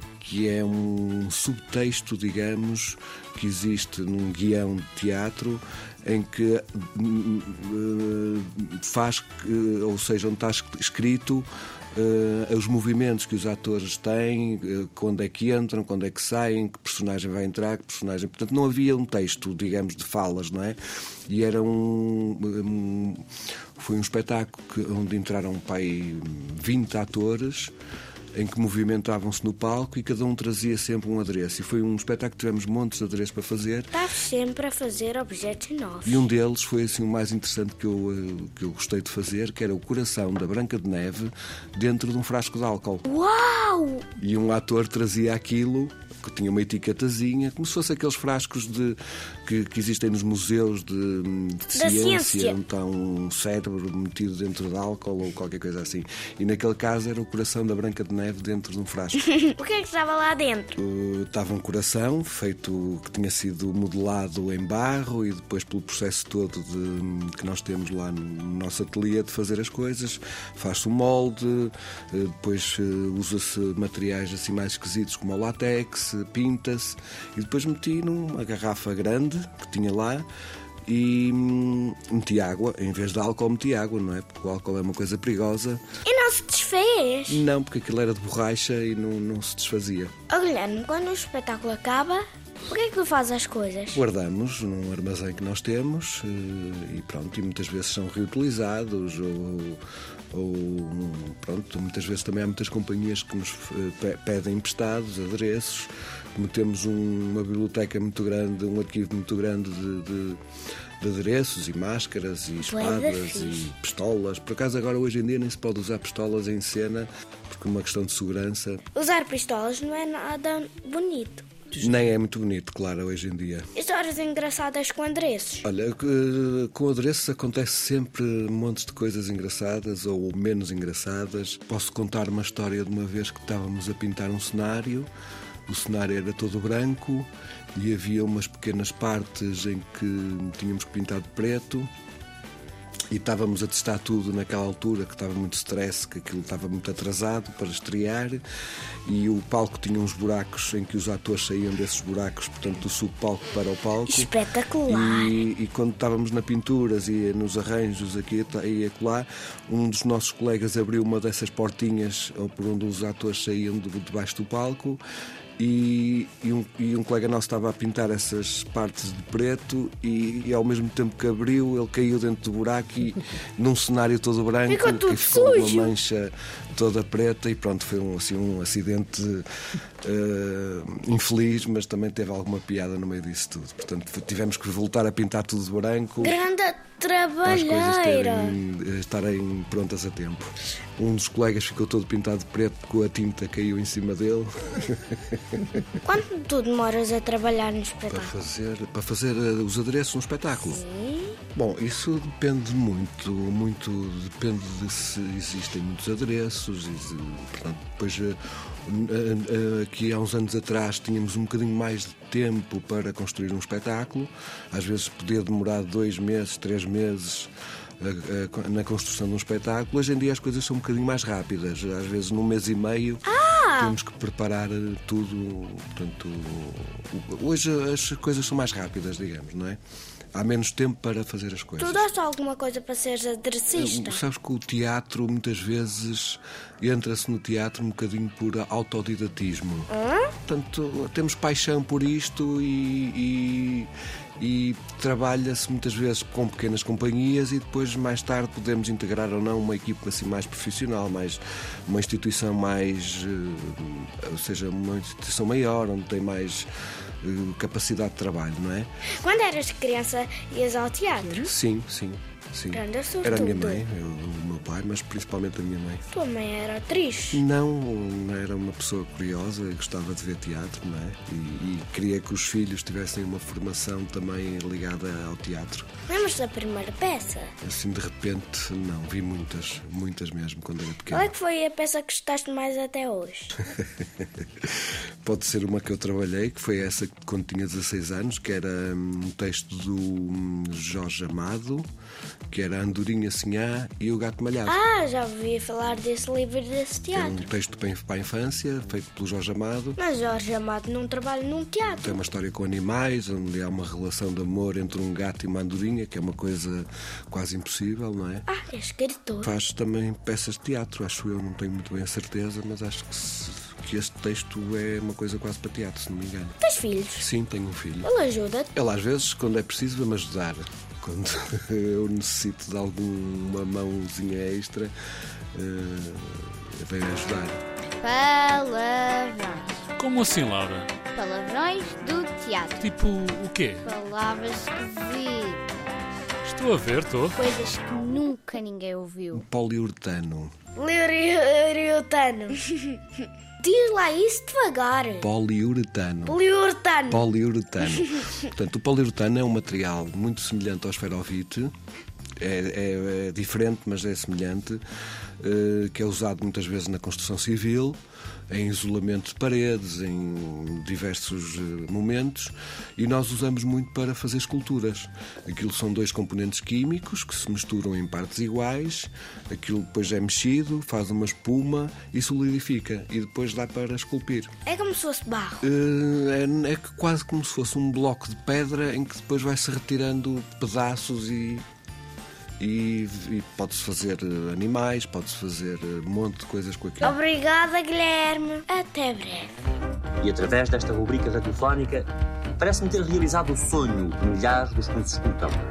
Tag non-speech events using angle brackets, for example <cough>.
que é um subtexto, digamos, que existe num guião de teatro em que hum, hum, faz, que- ou seja, onde está es- escrito eh, os movimentos que os atores têm, eh, quando é que entram, quando é que saem, que personagem vai entrar, que personagem. Portanto, não havia um texto, digamos, de falas, não é? E era um. um- foi um espetáculo que- onde entraram pai 20 atores em que movimentavam-se no palco e cada um trazia sempre um adereço. E foi um espetáculo que tivemos montes de adereços para fazer. Estás sempre a fazer objetos novos. E um deles foi assim o mais interessante que eu, eh, que eu gostei de fazer, que era o coração da Branca de Neve dentro de um frasco de álcool. Uau! E um ator trazia aquilo, que tinha uma etiquetazinha, como se fosse aqueles frascos de, que, que existem nos museus de, de Da ciência, ciência. onde está um cérebro metido dentro de álcool ou qualquer coisa assim. E naquele caso era o coração da Branca de Neve dentro de um frasco. O que é que estava lá dentro? Uh, estava um coração feito que tinha sido modelado em barro e depois pelo processo todo de- que nós temos lá no nosso ateliê de fazer as coisas faz-se um molde uh, depois uh, usa-se materiais assim mais esquisitos como o látex uh, pinta-se e depois meti numa garrafa grande que tinha lá e hum, meti água em vez de álcool meti água não é porque o álcool é uma coisa perigosa E não se desfez. não porque aquilo era de borracha e não, não se desfazia Ó Guilherme, quando o espetáculo acaba, o que é que tu fazes as coisas? Guardamos num armazém que nós temos eh, e pronto, e muitas vezes são reutilizados ou, ou, pronto, muitas vezes também há muitas companhias que nos eh, pe- pedem emprestados, adereços, como temos um- uma biblioteca muito grande, um arquivo muito grande de, de- de adereços e máscaras e espadas fixe. e pistolas. Por acaso agora hoje em dia nem se pode usar pistolas em cena porque é uma questão de segurança Usar pistolas não é nada bonito. nem é muito bonito, claro, hoje em dia. Histórias engraçadas com adereços. Olha, eh, com adereços acontece sempre montes de coisas engraçadas ou menos engraçadas. Posso contar uma história de uma vez que estávamos a pintar um cenário. O cenário era todo branco e havia umas pequenas partes em que tínhamos que pintar de preto. E estávamos a testar tudo naquela altura, que estava muito stress, que aquilo estava muito atrasado para estrear, e o palco tinha uns buracos em que os atores saíam desses buracos, portanto, do subpalco para o palco. Espetacular. E, e quando estávamos na pinturas e nos arranjos aqui e ta- e acolá, um dos nossos colegas abriu uma dessas portinhas ou por onde os atores saíam de- debaixo do palco E, e um, e um colega nosso estava a pintar essas partes de preto e, e ao mesmo tempo que abriu ele caiu dentro do buraco e num cenário todo branco Ficou tudo e ficou sujo. uma mancha toda preta e pronto, foi um, assim, um acidente eh, infeliz, mas também teve alguma piada no meio disso tudo. Portanto, tivemos que voltar a pintar tudo de branco Grande para as coisas trabalheira. terem, eh, estarem prontas a tempo. Um dos colegas ficou todo pintado de preto porque a tinta caiu em cima dele Quanto tu demoras a trabalhar no espetáculo? fazer, para fazer eh, os adereços no espetáculo. Bom, isso depende muito, muito depende de se existem muitos adereços. e se- portanto, depois, eh, eh, eh, aqui há uns anos atrás, tínhamos um bocadinho mais de tempo para construir um espetáculo. Às vezes podia demorar dois meses, três meses eh, eh, na construção de um espetáculo. Hoje em dia as coisas são um bocadinho mais rápidas. Às vezes num mês e meio temos que preparar eh, tudo. Portanto, o- hoje as coisas são mais rápidas, digamos, não é? Há menos tempo para fazer as coisas. Tu dás alguma coisa para seres O- aderecista? Sabes que o teatro muitas vezes entra-se no teatro um bocadinho por autodidatismo. Portanto, temos paixão por isto e, e- e trabalha-se muitas vezes com pequenas companhias e depois mais tarde podemos integrar ou não uma equipe assim mais profissional, mais uma instituição mais, eh, ou seja, uma instituição maior, onde tem mais eh, capacidade de trabalho, não é? Quando eras criança, ias ao teatro? Sim, sim. Sim. Grande é sortudo. Era a minha mãe, eu- o meu pai, mas principalmente a minha mãe. Tua mãe era atriz. Não, não era uma pessoa curiosa, eu gostava de ver teatro, não é? E, e queria que os filhos tivessem uma formação também ligada ao teatro. Lembras da primeira peça? Assim, de repente, não, vi muitas, muitas mesmo quando era Qual é pequeno. que foi a peça que gostaste mais até hoje? Pode ser uma que eu trabalhei, que foi essa que quando tinha 16 anos, que era hum, um texto do hum, Jorge Amado, que era a Andorinha Sinhá e o Gato Malhado. Ah, já ouvi falar desse livro e desse Que era um teatro. texto para a infância, feito pelo Jorge Amado. Mas Jorge Amado não trabalha num teatro. Tem uma história com animais, onde há uma relação de amor entre um gato e uma andorinha, que é uma coisa quase impossível, não é? Ah, é escritor. Faz também peças de teatro, acho eu, não tenho muito bem a certeza, mas acho que, se- que este texto é uma coisa quase para teatro, se não me engano. Tens filhos? Sim, tenho um filho. Ele ajuda-te. Ele às vezes, quando é preciso, vai-me ajudar. Quando <laughs> eu necessito de alguma mãozinha extra, eh, vem ajudar. Palavrões. Como assim, Laura? Palavrões do teatro. Tipo, o quê? Palavras esquisitas. Estou a ver, estou. Coisas que nunca ninguém ouviu. Poliuretano. Liuriotano. Diz lá isso devagar. Poliuretano. Liurtano. poliuretano. Portanto, o poliuretano é um material muito semelhante ao esferovite, é, é- é diferente, mas é semelhante, eh, que é usado muitas vezes na construção civil, em isolamento de paredes, em diversos eh, momentos, e nós usamos muito para fazer esculturas. Aquilo são dois componentes químicos que se misturam em partes iguais, aquilo depois é mexido, faz uma espuma e solidifica, e depois dá para esculpir. É como se fosse barro. Eh, é, é que quase como se fosse um bloco de pedra em que depois vai-se retirando pedaços e. E, e pode-se fazer eh, animais, pode-se fazer eh, um monte de coisas com aquilo. Obrigada, Guilherme. Até breve. e através desta rubrica radiofónica parece-me ter realizado o sonho de milhares dos que nos escutam.